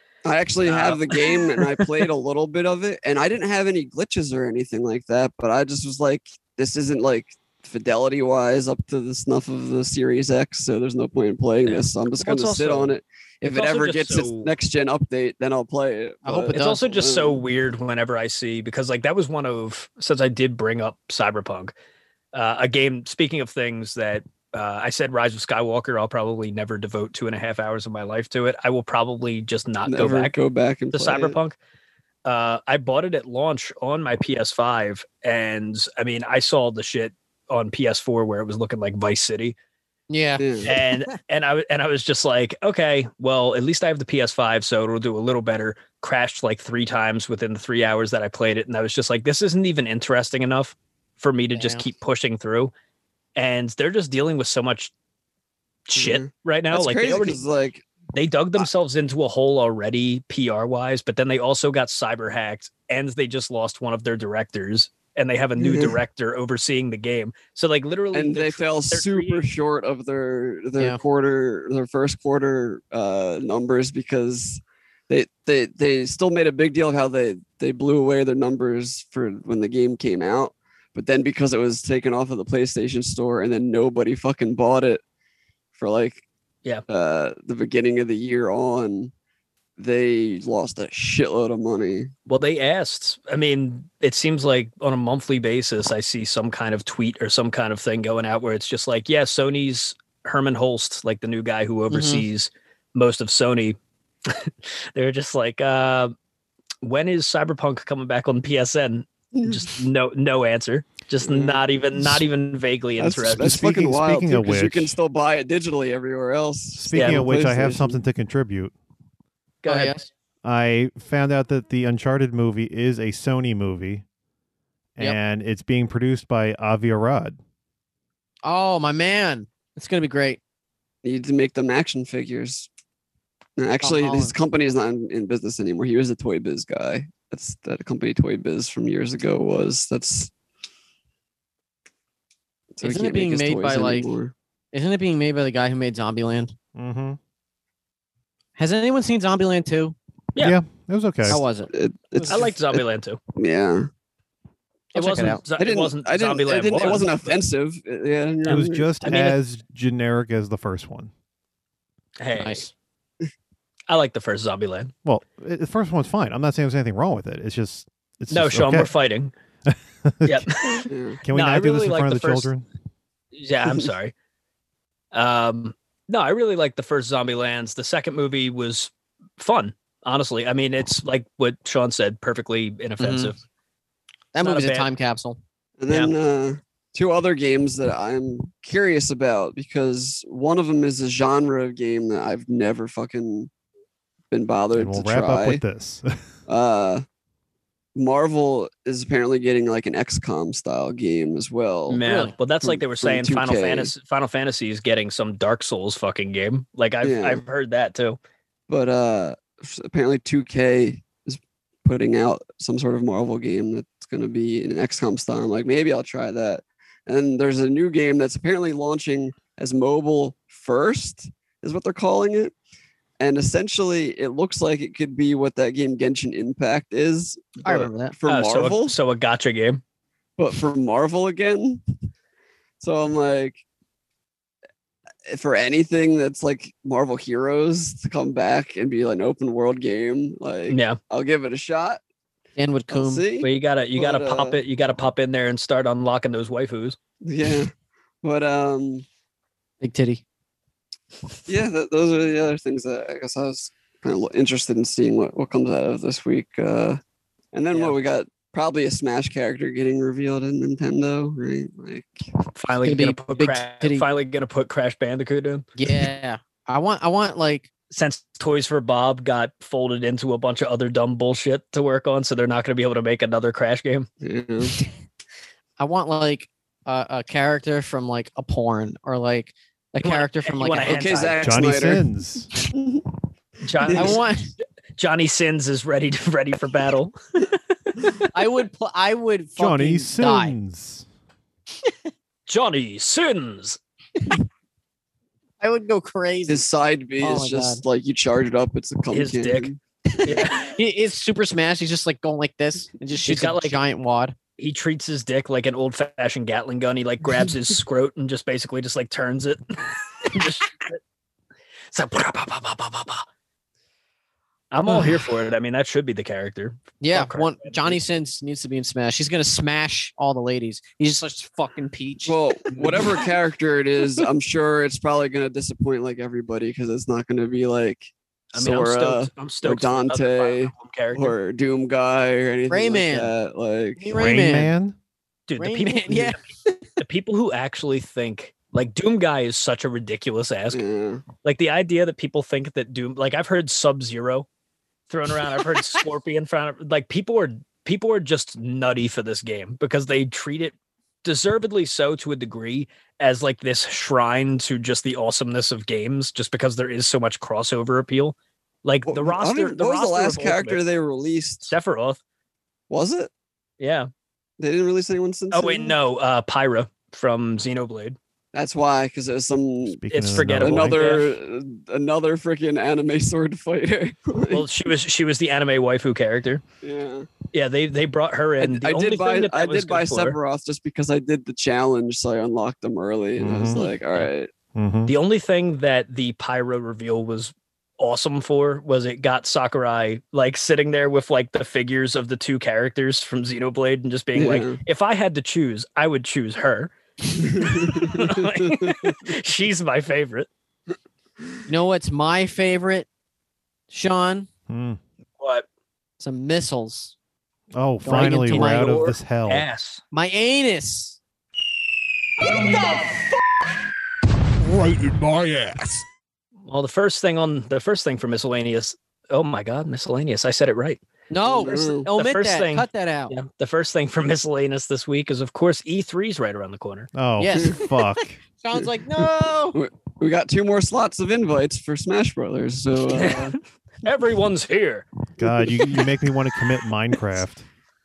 i actually Uh, have the game and i played a little bit of it and i didn't have any glitches or anything like that but i just was like this isn't like fidelity wise up to the snuff of the series x so there's no point in playing Yeah. this so i'm just Well, going it's to sit also- on it if it's it also ever just gets its so- next gen update then i'll play it I hope but- it it's also does. just so Mm. weird whenever I see because like that was one of since I did bring up Cyberpunk, uh, a game. Speaking of things that uh, I said, Rise of Skywalker, I'll probably never devote two and a half hours of my life to it. I will probably just not never go back go back and the play it. Cyberpunk. Uh, I bought it at launch on my PS5, and I mean, I saw the shit on PS4 where it was looking like Vice City, Yeah. Yeah. and and I and I was just like, okay, well, at least I have the PS5, so it'll do a little better. Crashed like three times within the three hours that I played it, and I was just like, this isn't even interesting enough for me to just Yeah. keep pushing through. And they're just dealing with so much shit Mhm. right now. That's like crazy they already 'cause, like they dug themselves into a hole already PR wise, but then they also got cyber hacked and they just lost one of their directors and they have a new Mhm. director overseeing the game. So like literally and they're they tr- fell they're super creating- short of their their Yeah. quarter their first quarter uh numbers because they they they still made a big deal of how they they blew away their numbers for when the game came out but then because it was taken off of the PlayStation store and then nobody fucking bought it for like Yeah. uh the beginning of the year on they lost a shitload of money Well, they asked. I mean, it seems like on a monthly basis, I see some kind of tweet or some kind of thing going out where it's just like, yeah, Sony's Herman Holst, like the new guy who Mm-hmm. oversees most of Sony. They're just like, uh, when is Cyberpunk coming back on PSN? Mm. Just no, no answer. Just Mhm. not even, not even vaguely that's, interested. that's fucking Speaking- wild speaking too, of 'cause you can which- still buy it digitally everywhere else Speaking Yeah. of which, I have PlayStation. something to contribute. Go Oh, ahead. yes. I found out that the Uncharted movie is a Sony movie, Yep. and it's being produced by Avi Arad. Oh, my man. It's going to be great. need to make them action figures. No, actually, his Holland. company is not in, in business anymore. He was a Toy Biz guy. That's that company Toy Biz from years ago was. That's he Isn't it can't make being his made toys by, like- anymore. Isn't it being made by the guy who made Zombieland? Mm-hmm. Has anyone seen Zombieland 2? Yeah. It was okay. How was it? It, it's, I liked Zombieland too. It Yeah, check it wasn't. out. zo- I it didn't. wasn't. I didn't. I Zombieland didn't it one, wasn't but- offensive. It- It Yeah, was no, just Um, I mean, it- as generic as the first one. Hey, Nice. I like the first Zombieland. Well, it, the first one's fine. I'm not saying there's anything wrong with it. It's just it's No, just Sean, okay. we're fighting. yeah. yeah. Can we No, I not do this really in like front of the the first- children? Yeah, I'm sorry. um, no, I really like the first Zombie Lands. The second movie was fun, honestly. I mean, it's like what Sean said, perfectly inoffensive. Mm-hmm. That Not a movie's a, bad- time capsule. And Yeah. then uh, two other games that I'm curious about because one of them is a genre of game that I've never fucking been bothered And we'll to wrap try. up with this. uh, Marvel is apparently getting like an XCOM style game as well. Man, really? well, that's like they were From- saying. from Final 2K. Fantasy, Final Fantasy is getting some Dark Souls fucking game. Like I've Yeah. I've heard that too. But uh, s- apparently 2K is putting out some sort of Marvel game that's going to be in an XCOM style. I'm like, maybe I'll try that. And there's a new game that's apparently launching as mobile first, is what they're calling it. And essentially, it looks like it could be what that game Genshin Impact is. I but remember that. Oh, For Uh, so, Marvel. a, so a gotcha game. but for Marvel again. So I'm like, for anything that's like Marvel Heroes to come back and be an open world game, like Yeah. I'll give it a shot. Danwood I'll Coombe. see. Well, you gotta you gotta But, uh, pop it. You gotta pop in there and start unlocking those waifus. Yeah, but um, Big titty. yeah, th- those are the other things that I guess I was kind of interested in seeing what what comes out of this week. Uh, and then Yeah. what we got probably a Smash character getting revealed in Nintendo, right? Like. Finally gonna gonna, be put big Cra- titty. finally gonna put Crash Bandicoot in. Yeah. I want I want like since Toys for Bob got folded into a bunch of other dumb bullshit to work on, so they're not going to be able to make another Crash game. Yeah. I want like a, a character from like a porn or like a You want- character from you like want a a Okay, hentai. Zack Johnny Snyder. Sins. John, I want Johnny Sins is ready to, ready for battle. I would pl- I would Johnny fucking die. Sins. Johnny Sins. I would go crazy. His side B Oh my is just like you charge it up. It's a cum His dick. cannon. Yeah. He is super smash. He's just like going like this and just He's shoots got, a like- giant wad. he treats his dick like an old fashioned Gatling gun. He like grabs his scrot and just basically just like turns it. Just- it's like, "Bah, bah, bah, bah, bah, bah, bah." I'm all here for it. I mean, that should be the character. Yeah, Fuck her. one Johnny Sins needs to be in Smash. He's gonna smash all the ladies. He just starts fucking Peach. Well, whatever character it is, I'm sure it's probably gonna disappoint like everybody because it's not gonna be like I mean, I'm Sora stoked. I'm stoked. for another Dante, Fire Emblem character. or Doom Guy or anything Rayman. like that. Like Rain Man. Rayman. dude Rain the people Man, yeah. the people who actually think Like Doom Guy is such a ridiculous ask. Yeah. Like the idea that people think that Doom, like I've heard Sub Zero thrown around, I've heard Scorpion thrown. Like people are people are just nutty for this game because they treat it deservedly so to a degree as like this shrine to just the awesomeness of games, just because there is so much crossover appeal. Like What- the I don't roster, even- the what was roster the last of character Ultimate- they released? Sephiroth. Was it? Yeah. They didn't release anyone since. Oh wait, then? no. Uh, Pyra from Xenoblade. That's why, because it was some Speaking It's of forgettable. another one, another another freaking anime sword fighter. Like, Well, she was she was the anime waifu character. yeah, Yeah, they they brought her in. I, The I only did buy thing that that I was did good buy for her- Sephiroth just because I did the challenge, so I unlocked them early, and I was Mm-hmm. Mhm. like, all right, Mhm. The only thing that the pyro reveal was awesome for was it got Sakurai like sitting there with like the figures of the two characters from Xenoblade and just being Yeah. like, if I had to choose, I would choose her. She's my favorite. You know what's my favorite, Sean? Mm. What Some missiles. Oh, Going finally into we're my out of door. this hell. ass? My anus. Right in my ass. Well, the first thing on the first thing for miscellaneous. Oh my god, miscellaneous! I said it right. No, The first- omit the first that. thing- Cut that out. Yeah. The first thing for miscellaneous this week is, of course, E3's right around the corner. Oh, Yes. fuck. Sean's like, no. we got two more slots of invites for Smash Brothers. So uh, Everyone's here. God, you, you make me want to commit Minecraft.